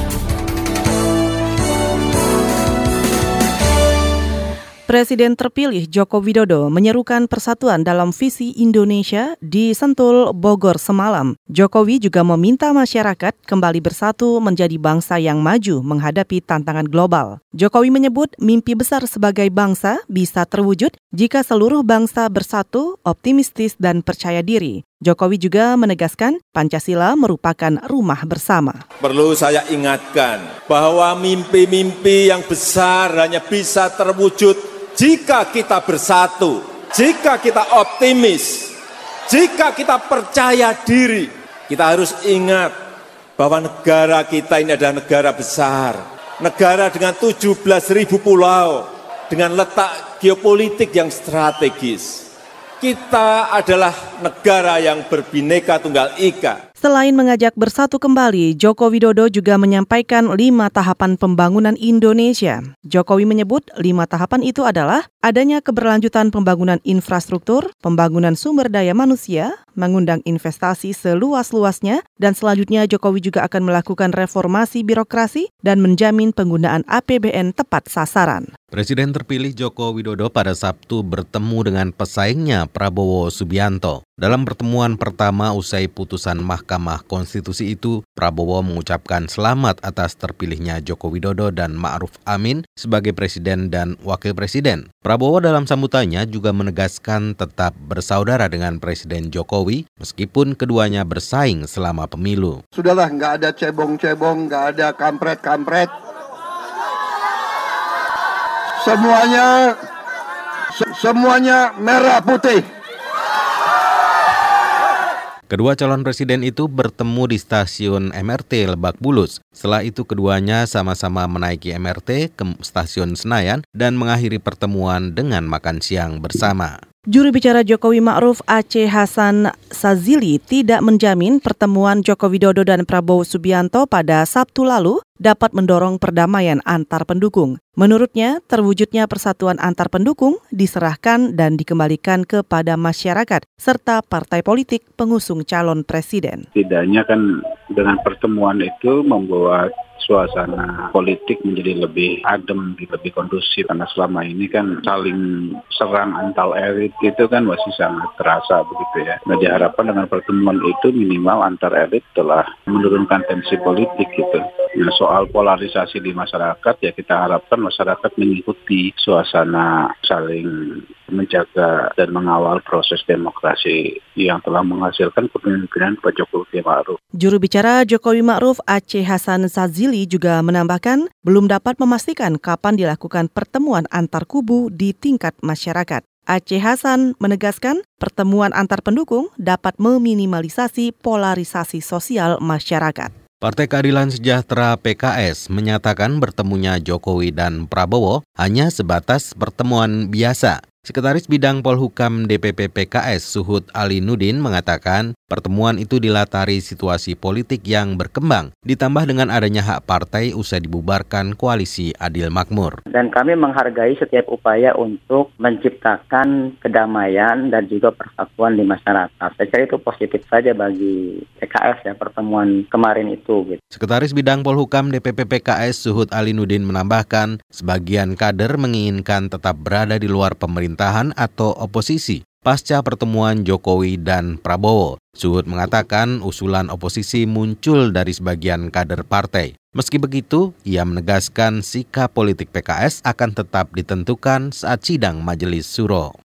Presiden terpilih Joko Widodo menyerukan persatuan dalam visi Indonesia di Sentul, Bogor semalam. Jokowi juga meminta masyarakat kembali bersatu menjadi bangsa yang maju menghadapi tantangan global. Jokowi menyebut mimpi besar sebagai bangsa bisa terwujud jika seluruh bangsa bersatu, optimistis, dan percaya diri. Jokowi juga menegaskan Pancasila merupakan rumah bersama. Perlu saya ingatkan bahwa mimpi-mimpi yang besar hanya bisa terwujud jika kita bersatu, jika kita optimis, jika kita percaya diri, kita harus ingat bahwa negara kita ini adalah negara besar, negara dengan 17 ribu pulau, dengan letak geopolitik yang strategis. Kita adalah negara yang berbineka tunggal ika. Selain mengajak bersatu kembali, Joko Widodo juga menyampaikan lima tahapan pembangunan Indonesia. Jokowi menyebut lima tahapan itu adalah adanya keberlanjutan pembangunan infrastruktur, pembangunan sumber daya manusia, mengundang investasi seluas-luasnya, dan selanjutnya Jokowi juga akan melakukan reformasi birokrasi dan menjamin penggunaan APBN tepat sasaran. Presiden terpilih Joko Widodo pada Sabtu bertemu dengan pesaingnya Prabowo Subianto. Dalam pertemuan pertama usai putusan Mahkamah Konstitusi itu, Prabowo mengucapkan selamat atas terpilihnya Joko Widodo dan Ma'ruf Amin sebagai presiden dan wakil presiden. Prabowo dalam sambutannya juga menegaskan tetap bersaudara dengan Presiden Jokowi meskipun keduanya bersaing selama pemilu. Sudahlah, nggak ada cebong-cebong, nggak ada kampret-kampret. Semuanya, se semuanya merah putih. Kedua calon presiden itu bertemu di stasiun MRT Lebak Bulus. Setelah itu keduanya sama-sama menaiki MRT ke stasiun Senayan dan mengakhiri pertemuan dengan makan siang bersama. Juru bicara Jokowi Ma'ruf Aceh Hasan Sazili tidak menjamin pertemuan Joko Widodo dan Prabowo Subianto pada Sabtu lalu dapat mendorong perdamaian antar pendukung. Menurutnya, terwujudnya persatuan antar pendukung diserahkan dan dikembalikan kepada masyarakat serta partai politik pengusung calon presiden. Tidaknya kan dengan pertemuan itu membuat suasana politik menjadi lebih adem, lebih kondusif karena selama ini kan saling serang antar elit itu kan masih sangat terasa begitu ya. Nah diharapkan dengan pertemuan itu minimal antar elit telah menurunkan tensi politik gitu. Nah soal polarisasi di masyarakat ya kita harapkan masyarakat mengikuti suasana saling menjaga dan mengawal proses demokrasi yang telah menghasilkan kepemimpinan Pak Jokowi Ma'ruf. Juru bicara Jokowi Ma'ruf Aceh Hasan Sazili juga menambahkan belum dapat memastikan kapan dilakukan pertemuan antar kubu di tingkat masyarakat. Aceh Hasan menegaskan pertemuan antar pendukung dapat meminimalisasi polarisasi sosial masyarakat. Partai Keadilan Sejahtera PKS menyatakan bertemunya Jokowi dan Prabowo hanya sebatas pertemuan biasa. Sekretaris Bidang Polhukam DPP PKS Suhud Ali Nudin mengatakan pertemuan itu dilatari situasi politik yang berkembang ditambah dengan adanya hak partai usai dibubarkan koalisi Adil Makmur. Dan kami menghargai setiap upaya untuk menciptakan kedamaian dan juga persatuan di masyarakat. Saya kira itu positif saja bagi PKS ya pertemuan kemarin itu. Gitu. Sekretaris Bidang Polhukam DPP PKS Suhud Ali Nudin menambahkan sebagian kader menginginkan tetap berada di luar pemerintah pemerintahan atau oposisi pasca pertemuan Jokowi dan Prabowo. Suhud mengatakan usulan oposisi muncul dari sebagian kader partai. Meski begitu, ia menegaskan sikap politik PKS akan tetap ditentukan saat sidang Majelis Suro.